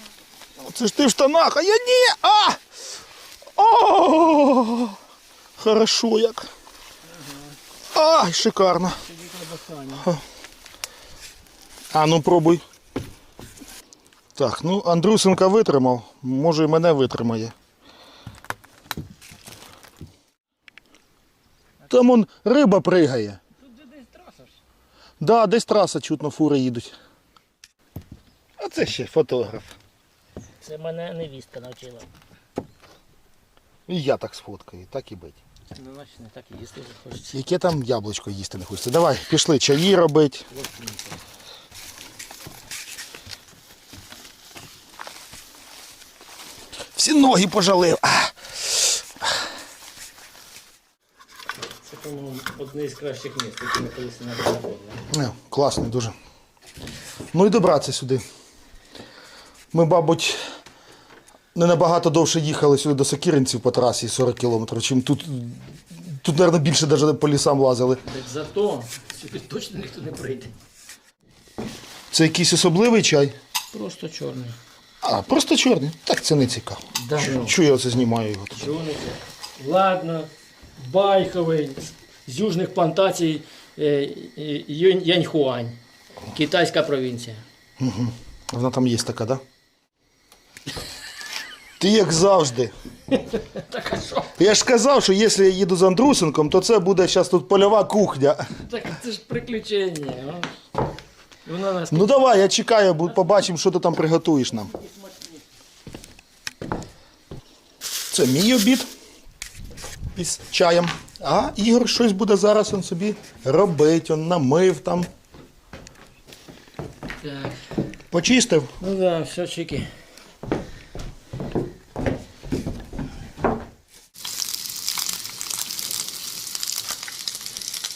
Це ж ти в штанах, а я ні! А! О! Хорошо як. Ай, шикарно. А ну пробуй. Так, ну Андрюсенка витримав, може і мене витримає. Там он риба пригає. Тут же десь траса ж. Да, десь траса чутно, фури їдуть. А це ще фотограф. Це мене невістка навчила. І я так сфоткаю, так і бить. Ну, значить, не так і їсти вже хочеться. Яке там яблучко їсти не хочеться. Давай, пішли чаї робити. Всі ноги пожалив. Це, по-моєму, одне із кращих місць, які ми колись не знаходили. Не, класний дуже. Ну і добратися сюди. Ми, мабуть, не набагато довше їхали сюди до Сокіринців по трасі 40 кілометрів, чим тут. Тут, мабуть, більше навіть по лісам лазили. Так зато сюди точно ніхто не прийде. Це якийсь особливий чай. Просто чорний. А, просто чорний. Так це не цікаво. Да, ну. Чую, я оце знімаю його. Чорний. Ладно, байковий, з южних плантацій е, Яньхуань, китайська провінція. Вона там є така, да? Ти як завжди. Так а що? Я ж казав, що якщо я їду з Андрусенком, то це буде зараз тут польова кухня. Так це ж приключення. а. Вона нас Ну давай, я чекаю, бо побачимо, що ти там приготуєш нам. Це мій обід із чаєм. А Ігор щось буде зараз він собі робити, він намив там, так. почистив. Ну да, все чики.